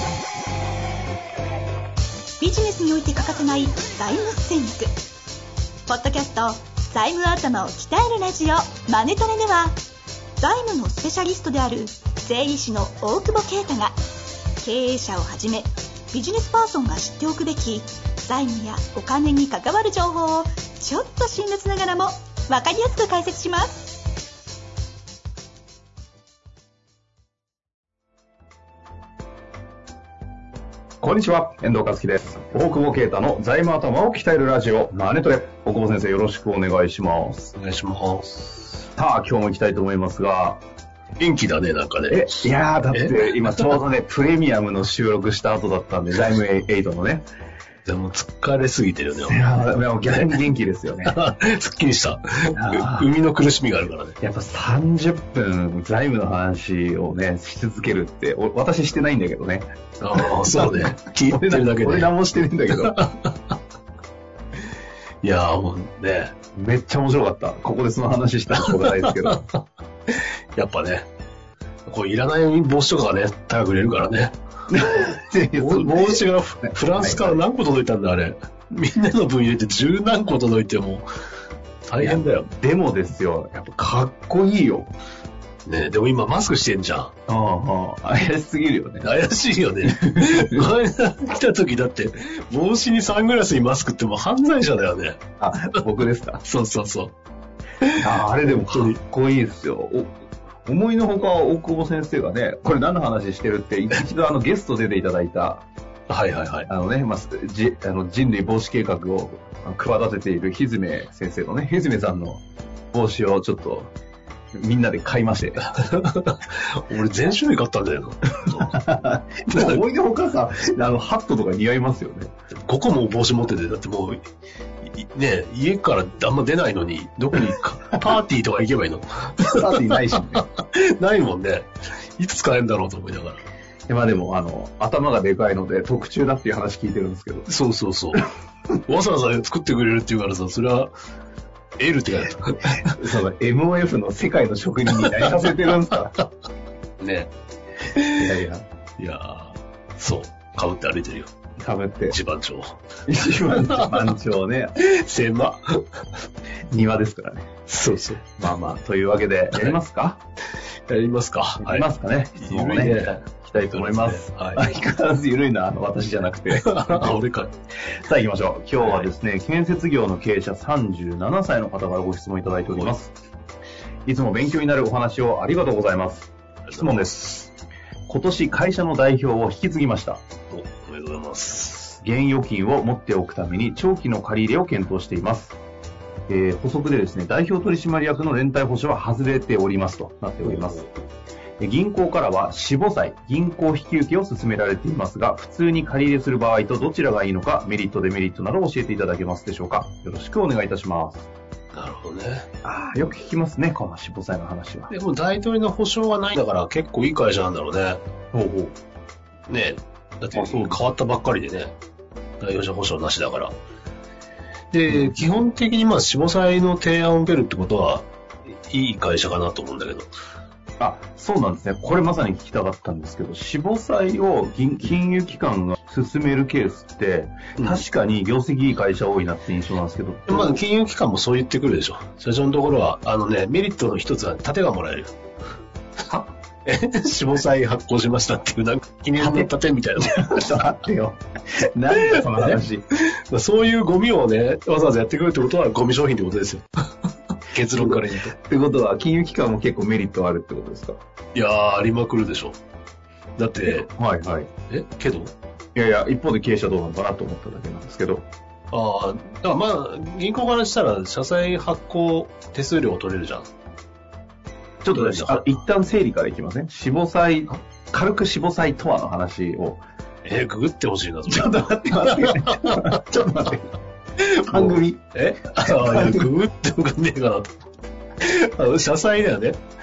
ビジネスにおいて欠かせない財務戦略ポッドキャスト「財務頭を鍛えるラジオマネトレ」では財務のスペシャリストである税理士の大久保啓太が経営者をはじめビジネスパーソンが知っておくべき財務やお金に関わる情報をちょっと辛辣ながらも分かりやすく解説しますこんにちは、遠藤和樹です。大久保啓太の財務頭を鍛えるラジオ、マネトレ。大久保先生、よろしくお願いします。お願いします。さあ、今日も行きたいと思いますが、元気だね、なんかねえ。、いやー、だって今ちょうどね、 プレミアムの収録した後だったんで、財務8のね。でも疲れすぎてるね。いやー、でも逆に元気です よね。すっきりしたあ。ーう海の苦しみがあるからね。やっぱ30分財務の話をね、し続けるって、お私してないんだけどね。ああ、 そうね。聞いてるだけ俺で。何もしてねえんだけ ど。いやーもうね、めっちゃ面白かった。ここでその話したことないですけ ど。 やっぱね、こういらない帽子とかがね、高く売れるからね。帽帽子がフフランスから何個届いたんだ、あれ。みんなの分入れて十何個届いても、大変だよ。でもですよ、やっぱかっこいいよ。ね、でも今マスクしてんじゃん。ああ、ああ、怪しすぎるよね。怪しいよ ね。これ来た時だって、帽子にサングラスにマスクってもう犯罪者だよね。あ、僕ですか。そうそうそう。ああれでもかっこいいですよ。お思いのほか、大久保先生がね、これ何の話してるって、一度あのゲスト出ていただいた、はいはいはい。あのね、まあ、じあの人類防止計画を企てているひずめ先生のね、ひずめさんの帽子をちょっと、み んなで買いまして。俺全種類買ったんだよ。思いのほかさ、あの、ハットとか似合いますよ ね。 5個も帽子持ってて、だってもう、いね家からあんま出ないのに、どこにか パーティーとか行けばいいのパーティーないしね。ないもんね。いつ使えるんだろうと思いながら。でまあでも、あの、頭がでかいので、特注だっていう話聞いてるんですけど。 そうそうそう。わざわざ作ってくれるって言うからさ、それは、L って書いてあるその MOF の世界の職人になりさせてるんですか ねいやいや、いやーそう。被って歩いてるよ。かぶって。一番長。一番満潮ね、狭っ。庭ですからね。そうそう。まあまあ、というわけで、やりますかやりますか。やりますかね。質問をね、ゆるいねいきたいと思います。は相 い。変わらず緩いな、あの私じゃなくて。あ、俺か。さあ行きましょう。今日はですね、建設業の経営者37歳の方からご質問いただいております。いつも勉強になるお話をありがとうございます。質問です。今年会社の代表を引き継ぎました。おおめでとうございます。現預金を持っておくために長期の借り入れを検討しています。えー補足でですね、代表取締役の連帯保証は外れておりますとなっております。え銀行からは死母債、銀行引き受けを勧められていますが、普通に借り入れする場合とどちらがいいのか、メリット、デメリットなどを教えていただけますでしょうか。よろしくお願いいたします。なるほどね。ああ、よく聞きますね、この死母債の話は。でも大統領の保証はないんだから結構いい会社なんだろうね。ほうほう。ねえ。だってあそう変わったばっかりでね。代表者保証なしだから。で、基本的にまあ、死亡債の提案を受けるってことは、いい会社かなと思うんだけど。あ、そうなんですね。これまさに聞きたかったんですけど、死母債を銀金融機関が進めるケースって、うん確かに業績いい会社多いなって印象なんですけど、まあ、金融機関もそう言ってくるでしょ。社長のところは、あのね、メリットの一つは、盾がもらえるよ。はえ、死亡債発行しましたっていう、なんか、記念の盾みたいな。ちょ っと待ってよ。なんだその話。まあそういうゴミをね、わざわざやってくるってことは、ゴミ商品ってこ とですよ。結論から言うと。ってことは、金融機関も結構メリットあるってことですかいやー、ありまくるでしょ。だって、はいはい。え、けどいやいや、一方で経営者どうなのかなと思っただけなんですけど。ああ、だからまあ、銀行からしたら、社債発行手数料を取れるじゃん。ちょっとね、あ一旦整理からいきません死母債、軽く死母債とはの話を。えー、ググってほしいな、それちょっと待って待って。 ちょっと待って。 番組。え あー、いやググってわかんねえかなと。あの、社債だよね。